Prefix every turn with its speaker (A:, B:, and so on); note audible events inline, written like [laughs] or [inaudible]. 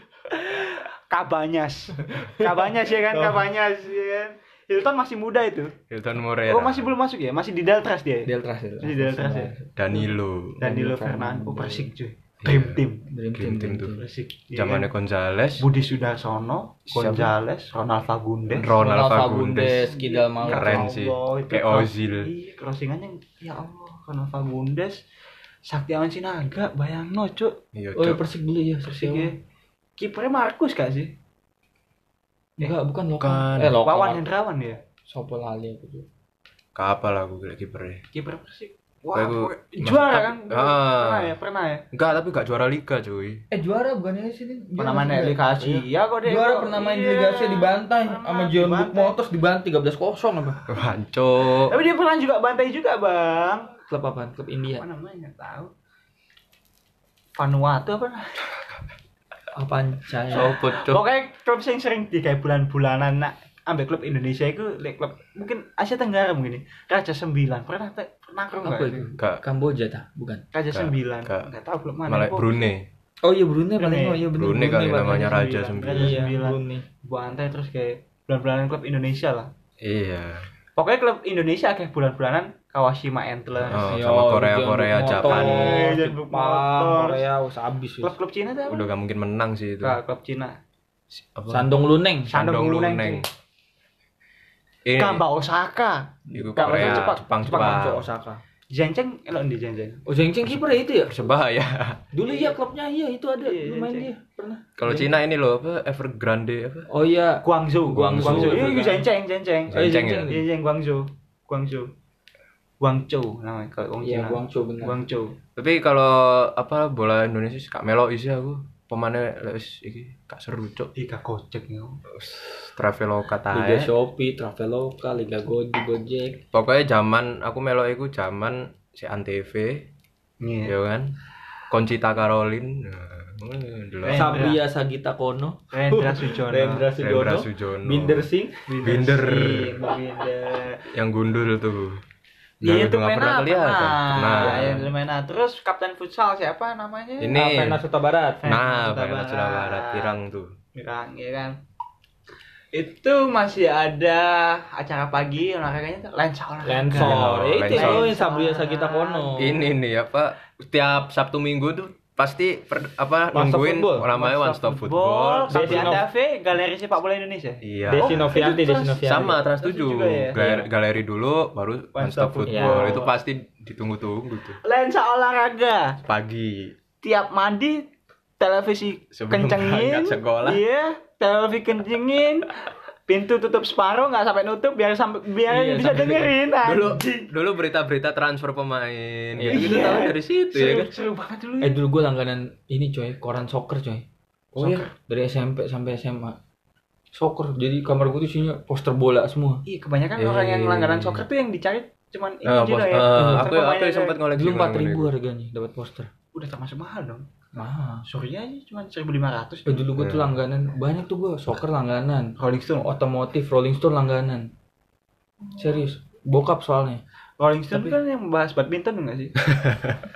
A: Kabanyas. Kabanyas ya kan, Kabanyas ya kan. Hilton masih muda itu.
B: Hilton Moreira.
A: Oh, masih belum masuk ya? Masih di Deltras dia. ya?
C: Deltras ya.
A: Masih di Deltras ya.
B: Danilo.
A: Danilo Fernando Persik cuy. Dream Team.
C: Dream
B: Dream
C: Team,
B: Team
C: Dream
B: tuh.
A: Iya
B: Zamannya
A: kan?
B: Gonzales.
A: Budi Sudarsono? Gonzales, Ronald Fagundes.
B: Ronald Fagundes.
C: Kidal Malu.
B: Keren
A: Ya
B: sih. Kayak Ozil.
A: Iya, crossingannya ya Allah, Ronald Fagundes. Saktiawan Sinaga, bayang no, cuk.
B: Iya,
C: Oh, ya
B: Cok.
C: Persik dulu ya,
A: Persik ya. Kipernya Markus gak sih?
C: Enggak, bukan lokal. Eh, lokal.
A: Wawan Hendrawan ya.
C: Sopo lali aku tuh.
B: Kapal aku gila kipernya.
A: Kiper Persik. Wah,
B: Aku-
A: juara kan?
B: Ah.
A: Pernah ya, pernah ya.
B: Enggak, tapi enggak juara liga, cuy.
C: Eh juara bukannya sini?
A: Pernah main di Liga Asia kok deh.
C: Juara pernah main di Liga Asia dibantai
A: Pernah
C: sama John Book
A: dibantai.
C: Motors dibantai 13-0 apa? [laughs]
B: Hancur.
A: Tapi dia pernah juga bantai juga, Bang.
C: Klub apa? Klub India.
A: Apa namanya? Enggak tahu. Vanuatu apa?
C: Apaan saya?
B: Cok.
A: Pokoknya klub yang sering di kayak bulan-bulanan nak ambek klub Indonesia itu lek klub mungkin Asia Tenggara mungkin Raja Sembilan pernah te- pernah
C: Apa
A: nggak?
B: Gak
C: Kamboja tah? Bukan.
A: Raja Sembilan
B: nggak.
A: tahu klub mana
B: malah. Brunei
C: Oh iya Brunei paling
A: Brunei.
C: oh iya bener.
B: Brunei kali
C: paling
B: namanya
C: Raja
B: Raja
A: Sembilan.
B: Sembilan
A: Raja
C: Iya,
A: Sembilan.
C: Brunei.
A: bantai terus kayak bulan-bulanan klub Indonesia lah
B: iya
A: pokoknya klub Indonesia kayak bulan-bulanan Kawashima Antlers
B: Oh,
C: Iya,
B: sama Korea, Korea.
A: Jangan
C: Jepang,
A: motor.
C: Korea, us habis
A: klub-klub Cina tuh
B: udah gak mungkin menang sih itu
A: klub Cina
B: apa
C: Sandong Luneng.
A: Shandong Luneng.
B: Ini
A: Gamba Osaka
B: itu
A: Gak,
B: Korea
A: Jepang.
B: Jepang
A: Jepang,
B: Jepang
C: Osaka.
A: Jenceng elok di Jenceng
C: Oh Zhengzheng kiper itu ya?
B: Persebaya
C: Dulu iya klubnya iya itu ada.
A: Iya,
C: Lu main
A: Zhengzheng.
C: dia pernah.
B: kalau Cina ini loh apa Evergrande apa
C: Oh iya.
A: Guangzhou
C: Guangzhou.
A: Guangzhou iya
C: Guangzhou.
A: itu Jenceng Jenceng
C: iya,
B: Jenceng ya?
C: Zhengzheng.
A: Jenceng Guangzhou Guangzhou Guangzhou namanya kalau orang
C: Iya
A: Cina
C: Guangzhou benar.
A: Guangzhou
B: tapi kalau apa bola Indonesia sih kak melo isi aku pemainnya les iki kak seru cok
A: Ih gak kocek ya
B: Traveloka
C: Liga
B: tae
C: Shopee, Traveloka, Liga Gojek, Gojek.
B: pokoknya zaman aku melo iku zaman si Antv
A: Iya
B: ya kan Concita Caroline nah, eh.
C: Sabria Sagita Kono.
A: Rendra [laughs] Sujono
C: Rendra
B: Rendra
C: Sujono.
B: Sujono
C: Binder Singh.
B: Binder.
A: Sing, Binder
B: yang gundul tuh
A: Iya
B: Udah-
A: itu
B: pernah kelihatan
A: Nah,
B: nah
A: ya, itu main apa? Terus kapten futsal siapa namanya?
B: ini
C: Apa Nasuta Barat?
B: nah Bayangkan sudah
A: Barat.
B: pirang tuh
A: Pirang, ya kan. Itu masih ada acara pagi olahraganya tuh lensa olahraga.
C: Lensor. Itu
B: Lensor.
C: oh yang Sabria Sagita Kono.
B: ini nih apa tiap Sabtu Minggu tuh pasti per- apa
C: One
B: nungguin namanya One Stop Football,
A: Football, Desi Antv, Galeri Sepak Bola Indonesia.
B: iya
C: Desi Novianti, Desi
A: terus
C: Novianti.
B: sama Trans
A: Trans
B: 7
A: juga ya?
B: galeri, galeri dulu baru One Stop
A: Stop
B: Football
C: Football.
B: itu pasti ditunggu-tunggu tuh
A: Lensa olahraga.
B: pagi
A: Tiap mandi televisi
B: Sebelum
A: kencengin.
B: sekolah.
A: Iya, televisi kencengin. Pintu tutup separuh nggak sampai nutup biar sampai biar
C: Iya,
A: bisa dengerin.
B: dulu
A: anjing.
B: dulu berita-berita transfer pemain
C: Iya.
B: gitu gitu
A: Iya.
B: tahu dari situ ya
A: seru,
B: kan
A: seru banget dulu.
C: Eh dulu gue langganan ini coy, koran soccer coy.
B: Oh,
C: Soccer. Dari SMP sampai SMA. Soccer. Jadi kamar gue tuh isinya poster bola semua.
A: Iya, kebanyakan
B: Iya,
A: orang
B: iya,
A: yang
B: iya.
A: langganan soccer tuh yang dicari cuman ini
B: Eh,
A: juga ya.
B: eh,
A: Poster
B: aku aku sempat ngoleksi
C: Dulu empat ribu harganya dapat poster.
A: udah termasuk mahal dong.
C: Mahal.
A: Sorry aja cuma 1500.
C: Eh, dulu gue tuh
B: Iya.
C: langganan banyak tuh gue soccer langganan,
A: Rolling Stone.
C: otomotif, Rolling Stone langganan. Serius, bokap soalnya.
A: Rolling Stone kan yang membahas badminton enggak sih?